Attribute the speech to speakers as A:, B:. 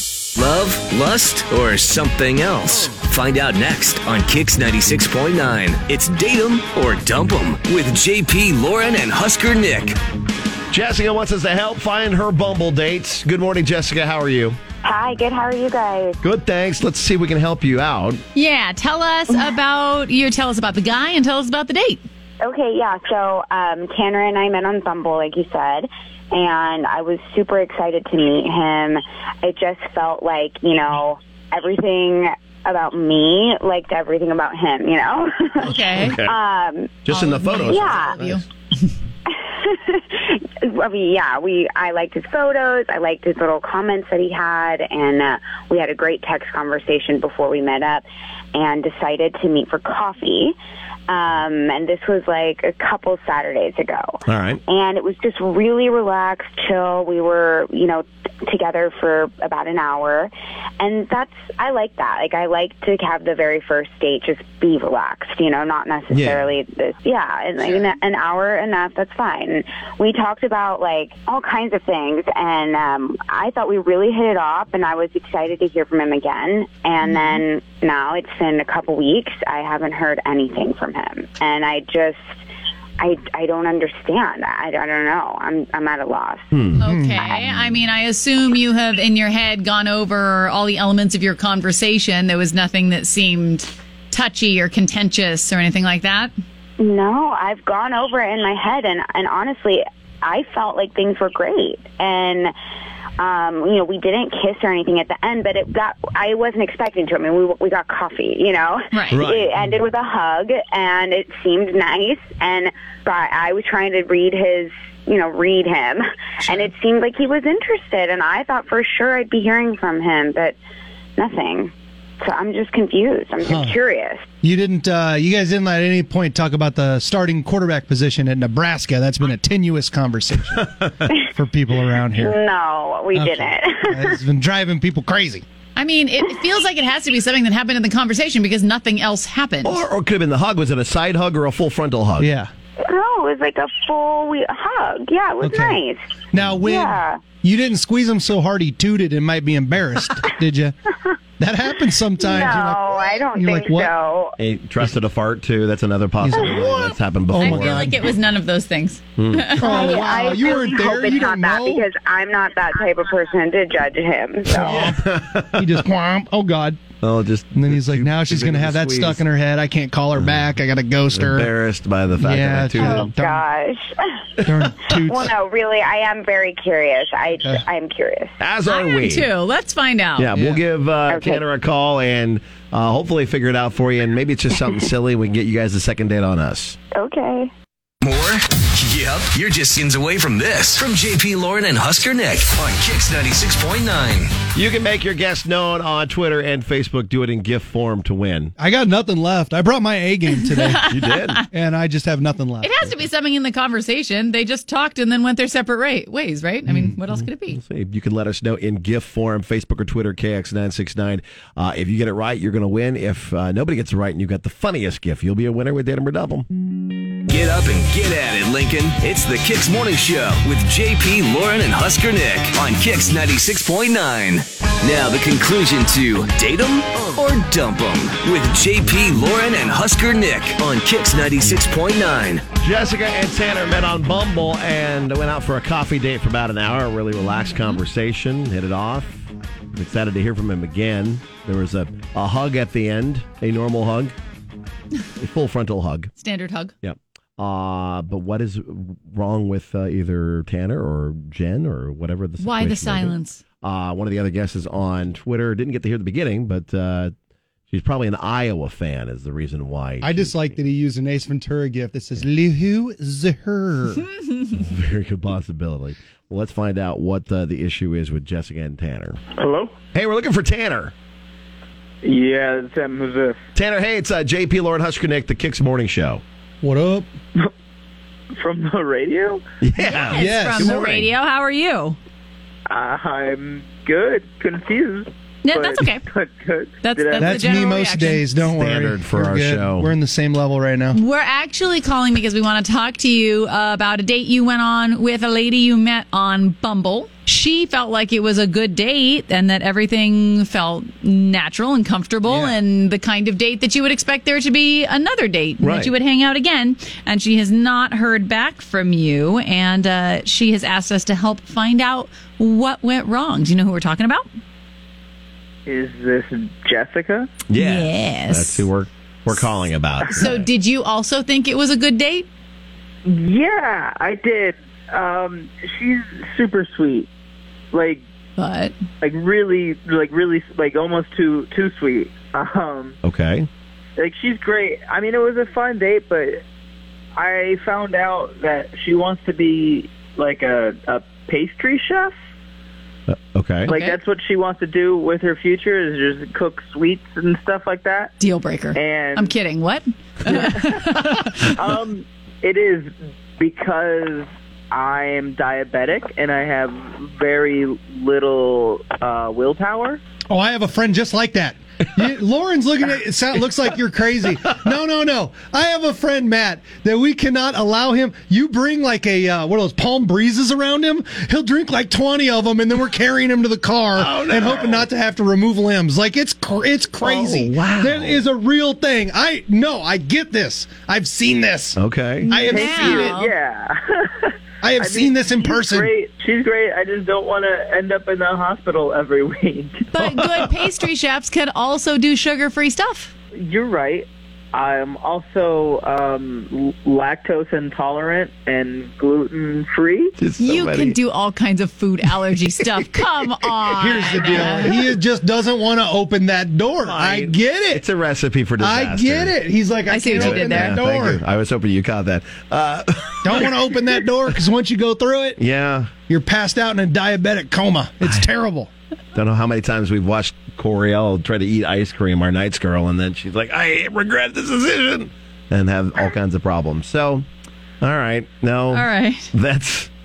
A: Love, lust, or something else? Find out next on Kix 96.9. It's Date 'em or Dump 'em with JP Lauren and Husker Nick.
B: Jessica wants us to help find her Bumble dates. Good morning, Jessica. How are you?
C: Hi, good. How are you guys?
B: Good, thanks. Let's see if we can help you out.
D: Yeah, tell us about you. Tell us about the guy and tell us about the date.
C: Okay, yeah. So um, Tanner and I met on Bumble, like you said, and I was super excited to meet him. It just felt like, you know, everything about me liked everything about him, you know?
D: Okay.
C: um,
B: Just in the photos.
C: Yeah.
D: You.
C: I mean, yeah, we. I liked his photos. I liked his little comments that he had, and uh, we had a great text conversation before we met up, and decided to meet for coffee. Um, and this was like a couple Saturdays ago
B: All right.
C: and it was just really relaxed, chill. We were, you know, t- together for about an hour, and that's I like that. Like I like to have the very first date just be relaxed, you know, not necessarily this. Yeah, and like an, an hour enough. That's fine. And we talked about like all kinds of things, and um, I thought we really hit it off, and I was excited to hear from him again. And then now it's been a couple weeks. I haven't heard anything from him, and I just. I, I don't understand. I, I don't know. I'm I'm at a loss.
D: Okay. I mean, I assume you have in your head gone over all the elements of your conversation. There was nothing that seemed touchy or contentious or anything like that.
C: No, I've gone over it in my head, and and honestly, I felt like things were great, and um, you know, we didn't kiss or anything at the end, but it got. I wasn't expecting to. I mean, we we got coffee, you know.
D: Right.
B: Right.
C: It ended with a hug, and it seemed nice, and but I was trying to read his. You know, read him, and it seemed like he was interested, and I thought for sure I'd be hearing from him, but nothing. So I'm just confused. I'm just
E: Huh.
C: curious.
E: You didn't. Uh, you guys didn't at any point talk about the starting quarterback position at Nebraska. That's been a tenuous conversation for people around here.
C: No, we
E: Okay.
C: didn't.
E: It's been driving people crazy.
D: I mean, it feels like it has to be something that happened in the conversation because nothing else happened.
B: Or, or it could have been the hug. Was it a side hug or a full frontal hug?
E: Yeah.
C: No, Oh, it was like a full we- hug. Yeah, it was
E: Okay.
C: nice.
E: Now when
C: Yeah.
E: you didn't squeeze him so hard he tooted and might be embarrassed, did you? That happens sometimes.
C: no,
E: You're like,
C: I don't
E: you're
C: think
E: like, what?
C: so.
B: He trusted a fart, too. That's another possibility. That's happened before.
E: Oh
D: I
E: my
D: feel
E: God.
D: like it was none of those things.
B: Hmm.
E: Oh, wow.
C: I
E: you
C: really
E: weren't
C: hope
E: there.
C: it's
E: You
C: not
E: don't
C: that
E: know.
C: because I'm not that type of person to judge him. So
E: he just, whomp. oh, God.
B: Oh, just.
E: And then he's like, now she's
B: big
E: going to
B: of a
E: have that
B: squeeze.
E: stuck in her head. I can't call her back. I got to ghost her.
B: Embarrassed by the fact
E: Yeah,
B: that I tooted
E: totally.
B: him.
E: Darn,
C: gosh.
E: darn toots.
C: Well, no, really, I am very curious. I
E: Okay.
C: I'm curious.
B: As
D: I
B: are
D: am
B: we.
D: too. Let's find out.
B: Yeah, we'll
E: Yeah.
B: give uh,
C: Okay.
B: Tanner a call and uh, hopefully figure it out for you. And maybe it's just something silly. We can get you guys a second date on us.
C: Okay.
A: More? Yep, you're just skins away from this. From JP Lauren and Husker Nick on Kix 96.9.
B: You can make your guess known on Twitter and Facebook. Do it in gift form to win.
E: I got nothing left. I brought my A game today,
B: You did.
E: and I just have nothing left.
D: It has to be something in the conversation. They just talked and then went their separate ra- ways, right? I mean, what else could it be?
B: So you can let us know in gift form, Facebook or Twitter, KX969. Uh, if you get it right, you're going to win. If uh, nobody gets it right and you got the funniest gift, you'll be a winner with Datum or Double.
A: Get up and get at it, Lincoln. It's the Kix Morning Show with JP, Lauren, and Husker Nick on Kix 96.9. Now, the conclusion to Date 'em or Dump 'em with JP, Lauren, and Husker Nick on Kix 96.9.
B: Jessica and Tanner met on Bumble and went out for a coffee date for about an hour. A really relaxed conversation, hit it off. I'm excited to hear from him again. There was a, a hug at the end, a normal hug, a full frontal hug.
D: Standard hug.
B: Yep. Uh, but what is wrong with uh, either Tanner or Jen or whatever the
D: Why the
B: situation may be?
D: silence?
B: Uh, one of the other guesses on Twitter didn't get to hear the beginning, but uh, she's probably an Iowa fan is the reason why.
E: I
B: she-
E: just like that he used an Ace Ventura gift that says Lihu Zher.
B: very good possibility. Well, let's find out what uh, the issue is with Jessica and Tanner.
F: Hello?
B: Hey, we're looking for Tanner.
F: Yeah, it's him. Who's this?
B: Tanner, hey, it's uh, JP Lauren Husker Nick, the Kicks Morning Show.
E: what up?
F: From the radio?
B: Yeah.
E: Yes.
D: From
E: Good
D: the radio. How are you?
F: I'm good. Confused.
D: No, that's
F: but-
D: okay.
F: But, but
D: That's-
F: did I-
D: that's-
E: That's
D: general
E: me most
D: reaction.
E: days. Don't worry.
B: Standard for
E: We're
B: our
E: good.
B: show.
E: We're in the same level right now.
D: We're actually calling because we want to talk to you uh, about a date you went on with a lady you met on Bumble. She felt like it was a good date and that everything felt natural and comfortable
E: Yeah.
D: and the kind of date that you would expect there to be another date and
B: Right.
D: that you would hang out again. And she has not heard back from you. And uh, she has asked us to help find out what went wrong. Do you know who we're talking about?
F: is this Jessica?
B: Yeah.
D: Yes.
B: That's who we're we're calling about.
D: So, did you also think it was a good date?
F: Yeah, I did. Um, she's super sweet. Like,
D: But
F: like really, like really, like almost too too sweet. Um,
B: okay.
F: like she's great. I mean, it was a fun date, but I found out that she wants to be like a, a pastry chef.
B: Uh, okay.
F: Like
D: Okay.
F: that's what she wants to do with her future is just cook sweets and stuff like that.
D: deal breaker.
F: And
D: I'm kidding. What?
F: um, it is because I am diabetic and I have very little uh, willpower.
E: Oh, I have a friend just like that. You- Lauren's looking at it. Sound, looks like you're crazy. No, no, no. I have a friend Matt that we cannot allow him. You bring like a uh, one of those palm breezes around him. He'll drink like twenty of them, and then we're carrying him to the car
B: Oh,
E: and hoping not to have to remove limbs. Like it's cr- it's crazy.
B: Oh, wow.
E: that is a real thing. I no, I get this. I've seen this.
B: Okay.
E: I have seen it.
D: Wow.
F: Yeah.
E: I have
F: I
E: seen
F: mean,
E: this in
F: she's
E: person.
F: Great. She's great. I just don't want to end up in the hospital every week.
D: But good pastry chefs could also do sugar free stuff.
F: You're right. I'm also um, l- lactose intolerant and gluten free.
B: Just so
D: you
B: many-
D: can do all kinds of food allergy stuff. Come on.
E: Here's the deal. He just doesn't want to open that door. I
B: Fine.
E: get it.
B: It's a recipe for disaster.
E: I get it. He's like, I,
D: I see
E: can't
D: what you did
E: open that
D: there.
B: Yeah, thank
E: door.
B: you. I was hoping you caught that. Uh,
E: Don't want to open that door because once you go through it,
B: yeah.
E: you're passed out in a diabetic coma. It's terrible.
B: Don't know how many times we've watched Coriel try to eat ice cream, our Knights girl, and then she's like, I regret this decision and have all kinds of problems. So, all right. No.
D: All right.
B: That's,